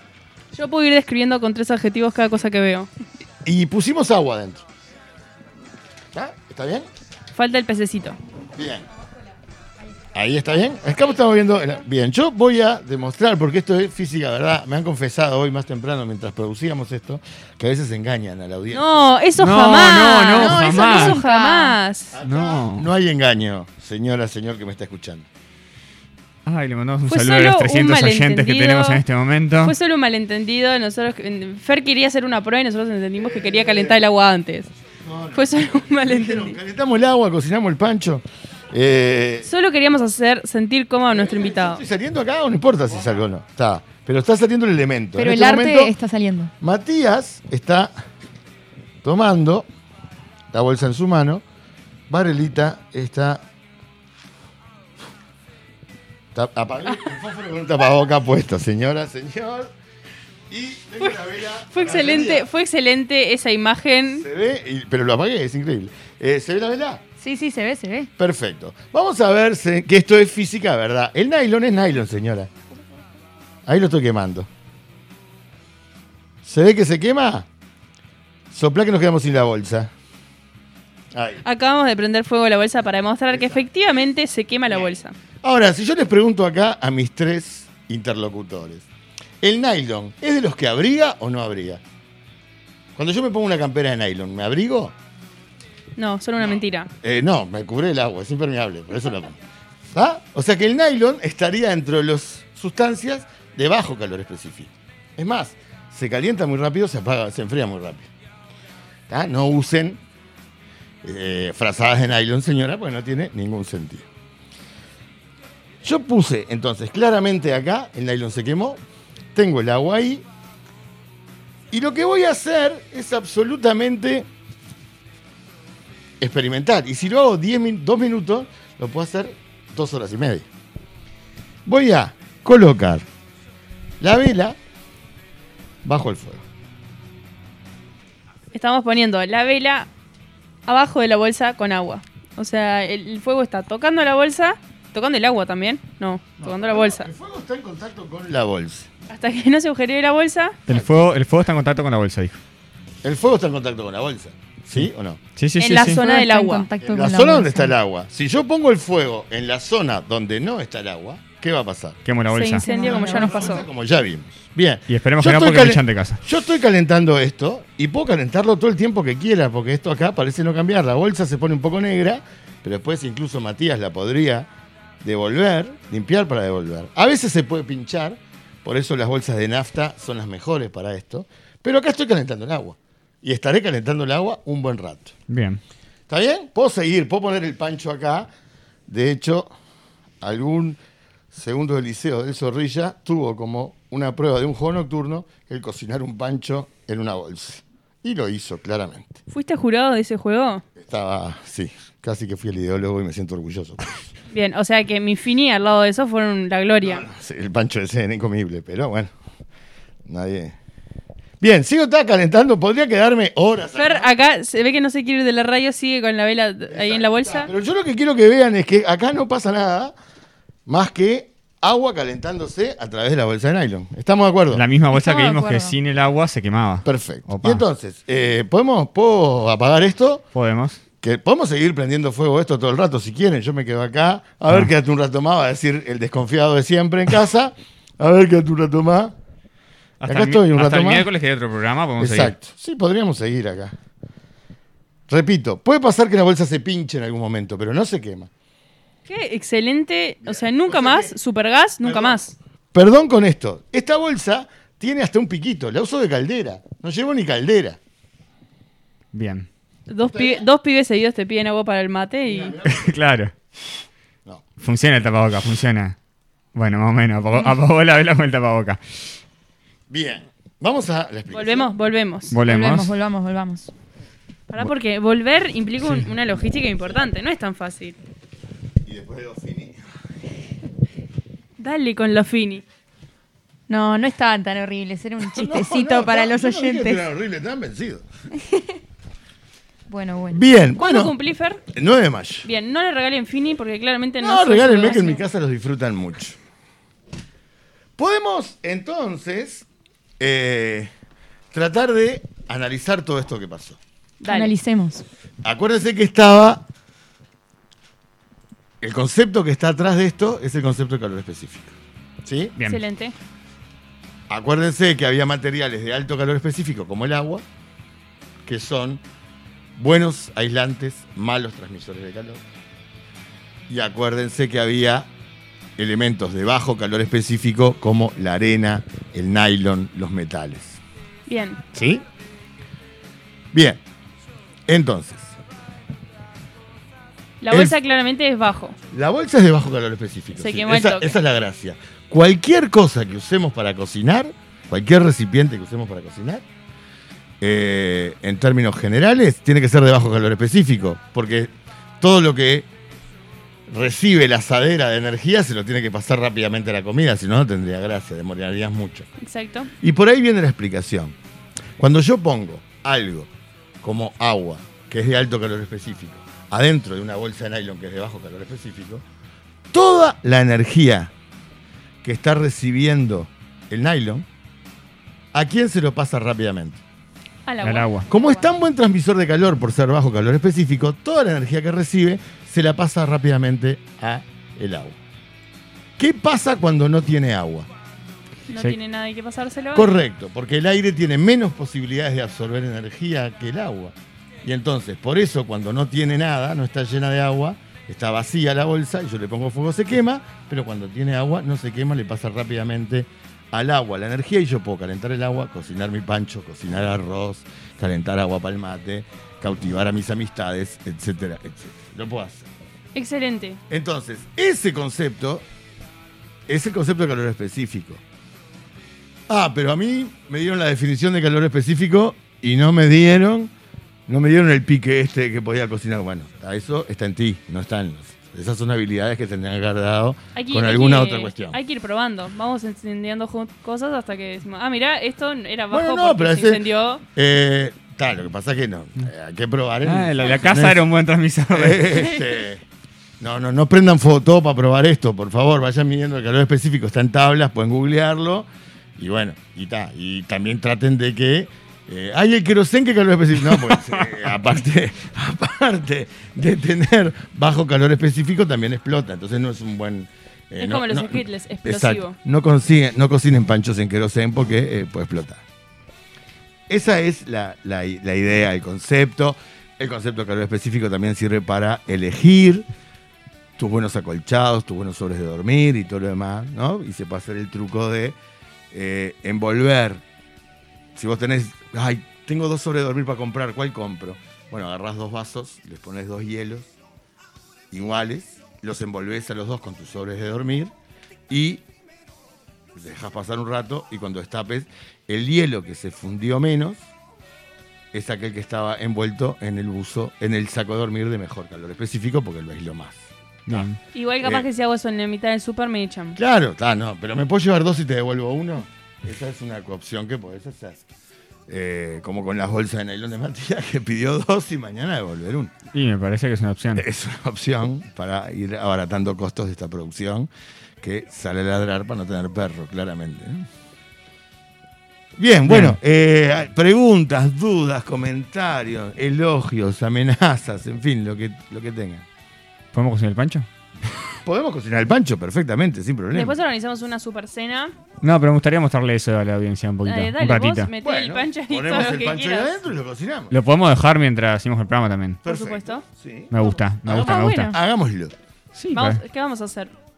Yo puedo ir describiendo con tres adjetivos cada cosa que veo. Y pusimos agua adentro. ¿Está? ¿Está bien? Falta el pececito. Bien. Ahí está bien. Acá estamos viendo. el- Bien, yo voy a demostrar, porque esto es física, ¿verdad? Me han confesado hoy más temprano mientras producíamos esto, que a veces engañan a la audiencia. No, eso No, jamás. no, no, eso- jamás. Eso, jamás. No. No hay engaño, señora, señor que me está escuchando. Ay, le mandamos un Fue saludo a los solo un 300 oyentes que malentendido. tenemos en este momento. Fue solo un malentendido. Nosotros, Fer quería hacer una prueba y nosotros entendimos que quería calentar el agua antes. Fue solo un Dijeron, malentendido. calentamos el agua, cocinamos el pancho. Eh, Solo queríamos hacer sentir cómodo a nuestro invitado. ¿Estoy saliendo acá o no importa si salgo o no? Está. Pero está saliendo el elemento. Pero En el este arte momento, está saliendo. Matías está tomando la bolsa en su mano. Varelita está. Ta- Apagué el fósforo con un tapaboca puesto, señora, señor. Y tengo una vela. Fue para la excelente, media. fue excelente esa imagen. Se ve, y- pero lo apagué, es increíble. Eh, ¿Se ve la vela? Sí, sí, se ve, se ve. Perfecto. Vamos a ver se- que esto es física, ¿verdad? El nylon es nylon, señora. Ahí lo estoy quemando. ¿Se ve que se quema? Sopla que nos quedamos sin la bolsa. Ahí. Acabamos de prender fuego a la bolsa para demostrar que efectivamente se quema la bolsa. Ahora, si yo les pregunto acá a mis tres interlocutores, ¿el nylon es de los que abriga o no abriga? Cuando yo me pongo una campera de nylon, ¿me abrigo? No, solo una mentira. Eh, no, me cubre el agua, es impermeable, por eso lo pongo. ¿Ah? O sea que el nylon estaría entre las sustancias de bajo calor específico. Es más, se calienta muy rápido, se apaga, se enfría muy rápido. ¿Tá? No usen eh, frazadas de nylon, señora, porque no tiene ningún sentido. Yo puse entonces claramente acá, el nylon se quemó, tengo el agua ahí, y lo que voy a hacer es absolutamente experimentar. Y si lo hago 10 min- dos minutos, lo puedo hacer dos horas y media. Voy a colocar la vela bajo el fuego. Estamos poniendo la vela abajo de la bolsa con agua. O sea, el, el fuego está tocando la bolsa, tocando el agua también. No, tocando la bolsa. El fuego está en contacto con la bolsa. Hasta que no se agujeree la bolsa, El fuego, el fuego está en contacto con la bolsa, dijo. El fuego está en contacto con la bolsa. ¿Sí o no? Sí, sí, En sí. la sí. zona Ah, del está en agua. contacto En con la la zona bolsa. donde está el agua. Si yo pongo el fuego en la zona donde no está el agua, ¿qué va a pasar? Quemo la se bolsa. incendia como ya nos pasó. Como ya vimos. Bien. Y esperemos Yo que no estoy porque me calen- echan de casa. Yo estoy calentando esto y puedo calentarlo todo el tiempo que quiera, porque esto acá parece no cambiar. La bolsa se pone un poco negra, pero después incluso Matías la podría devolver, limpiar para devolver. A veces se puede pinchar, por eso las bolsas de nafta son las mejores para esto. Pero acá estoy calentando el agua y estaré calentando el agua un buen rato. Bien. ¿Está bien? Puedo seguir, puedo poner el pancho acá. De hecho, algún segundo del liceo del Zorrilla tuvo como una prueba de un juego nocturno el cocinar un pancho en una bolsa. Y lo hizo, claramente. ¿Fuiste jurado de ese juego? Estaba, sí, casi que fui el ideólogo y me siento orgulloso. Bien, o sea que mi fini al lado de eso fueron la gloria. Sí, el pancho ese era incomible, pero bueno, nadie... Bien, sigo está calentando, podría quedarme horas. Fer, acá se ve que no se quiere ir de la radio, sigue con la vela ahí en la bolsa. Pero yo lo que quiero que vean es que acá no pasa nada más que agua calentándose a través de la bolsa de nylon. ¿Estamos de acuerdo? La misma bolsa Estamos que de vimos que acuerdo. sin el agua se quemaba. Perfecto. Opa. Y entonces, eh, ¿podemos, ¿puedo apagar esto? Podemos. Que podemos seguir prendiendo fuego esto todo el rato si quieren. Yo me quedo acá. A Ah. ver, quédate un rato más, va a decir el desconfiado de siempre en casa. A ver, quédate un rato más. Hasta Acá el mi- estoy un hasta rato el más. miércoles que hay otro programa, podemos seguir. Exacto. Sí, podríamos seguir acá. Repito, puede pasar que la bolsa se pinche en algún momento, pero no se quema. Qué excelente. O sea, nunca más, supergas, nunca más. Perdón con esto. Esta bolsa tiene hasta un piquito. La uso de caldera. No llevo ni caldera. Bien. Dos, pibe- dos pibes seguidos te piden agua para el mate y... claro. No. Funciona el tapaboca, funciona. Bueno, más o menos. Apagó, apagó la vela con el tapaboca. Bien. Vamos a la explicación. Volvemos, volvemos. Volvemos. Volvemos, volvamos, volvamos. Pará, porque volver implica un- una logística importante, no es tan fácil. Y después de los fini. Dale con los fini. No, no estaban tan horribles, era un chistecito No, no, para no, los no dije que oyentes. era horrible, te han vencido. Bueno, bueno. Bien, ¿Cuándo bueno. cumplí, Fer? el 9 de mayo. Bien, no le regalen fini porque claramente no... No, soy regálenme judía. que en mi casa los disfrutan mucho. Podemos entonces eh, tratar de analizar todo esto que pasó. Dale. Analicemos. Acuérdense que estaba. El concepto que está atrás de esto es el concepto de calor específico. ¿Sí? Bien. Excelente. Acuérdense que había materiales de alto calor específico, como el agua, que son buenos aislantes, malos transmisores de calor. Y acuérdense que había elementos de bajo calor específico, como la arena, el nylon, los metales. Bien. ¿Sí? Bien. Entonces, La El- bolsa claramente es bajo. La bolsa es de bajo calor específico. Se sí. quemó el Esa, toque. esa es la gracia. Cualquier cosa que usemos para cocinar, cualquier recipiente que usemos para cocinar, eh, en términos generales, tiene que ser de bajo calor específico. Porque todo lo que recibe la asadera de energía se lo tiene que pasar rápidamente a la comida, si no, no tendría gracia, demorarías mucho. Exacto. Y por ahí viene la explicación. Cuando yo pongo algo como agua, que es de alto calor específico, adentro de una bolsa de nylon que es de bajo calor específico, toda la energía que está recibiendo el nylon, ¿a quién se lo pasa rápidamente? Al agua. Al agua. Como es tan buen transmisor de calor por ser bajo calor específico, toda la energía que recibe se la pasa rápidamente a el agua. ¿Qué pasa cuando no tiene agua? No Sí. tiene nada que pasárselo. Correcto, porque el aire tiene menos posibilidades de absorber energía que el agua. Y entonces, por eso cuando no tiene nada, no está llena de agua, está vacía la bolsa y yo le pongo fuego, se quema, pero cuando tiene agua no se quema, le pasa rápidamente al agua la energía y yo puedo calentar el agua, cocinar mi pancho, cocinar arroz, calentar agua para el mate, cautivar a mis amistades, etcétera, etcétera. Lo puedo hacer. Excelente. Entonces, ese concepto es el concepto de calor específico. Ah, pero a mí me dieron la definición de calor específico y no me dieron, no me dieron el pique este que podía cocinar. Bueno, a eso está en ti, no está en los- Esas son habilidades que tendrían que haber dado Hay que- con hay alguna que- otra cuestión. Hay que ir probando. Vamos encendiendo ju- cosas hasta que decimos, ah, mirá, esto era bajo Bueno, no, porque pero se ese- incendió. Eh, tal, lo que pasa es que no. eh, hay que probar. el- Mm. Ah, la, la casa era un buen transmisor. Este, no, no, no prendan foto para probar esto, por favor. Vayan midiendo el calor específico. Está en tablas, pueden googlearlo. Y bueno, y ta. Y también traten de que. eh, ¡Ay, el querosén, qué calor específico! No, pues eh, aparte, aparte de tener bajo calor específico, también explota. Entonces no es un buen. eh, Es no- como los no- esquitles, explosivo. Exacto. No, consiguen, no cocinen panchos en querosén porque eh, puede explotar. Esa es la, la i- la idea, el concepto. El concepto de calor específico también sirve para elegir tus buenos acolchados, tus buenos sobres de dormir y todo lo demás, ¿no? Y se puede hacer el truco de eh, envolver. Si vos tenés, ay, tengo dos sobres de dormir para comprar, ¿cuál compro? Bueno, agarrás dos vasos, les pones dos hielos iguales, los envolvés a los dos con tus sobres de dormir y dejas pasar un rato y cuando destapes, el hielo que se fundió menos es aquel que estaba envuelto en el buzo, en el saco de dormir de mejor calor específico porque lo aisló más. Bien. Igual capaz Eh. que si hago eso en la mitad del super me echan. Claro, está, no, pero ¿me puedo llevar dos y te devuelvo uno? Esa es una opción que podés hacer. Eh, como con las bolsas de nylon de Matías que pidió dos y mañana devolver uno. Y me parece que es una opción. Es una opción para ir abaratando costos de esta producción que sale a ladrar para no tener perro, claramente. ¿no? Bien, bueno, eh, preguntas, dudas, comentarios, elogios, amenazas, en fin, lo que, lo que tengan. ¿Podemos cocinar el pancho? Podemos cocinar el pancho perfectamente, sin problema. Después organizamos una super cena. Eh, No, pero me gustaría mostrarle eso a la audiencia un poquito. Dale, un dale, ratito. vos metés el Bueno, pancho y todo ponemos lo el que pancho ahí quieras. adentro y lo cocinamos. Lo podemos dejar mientras hacemos el programa también. Por Perfecto. supuesto. Sí. Me gusta, me Ah, gusta, me gusta. bueno. Hagámoslo. Sí, Vamos, pa- ¿Qué vamos a hacer?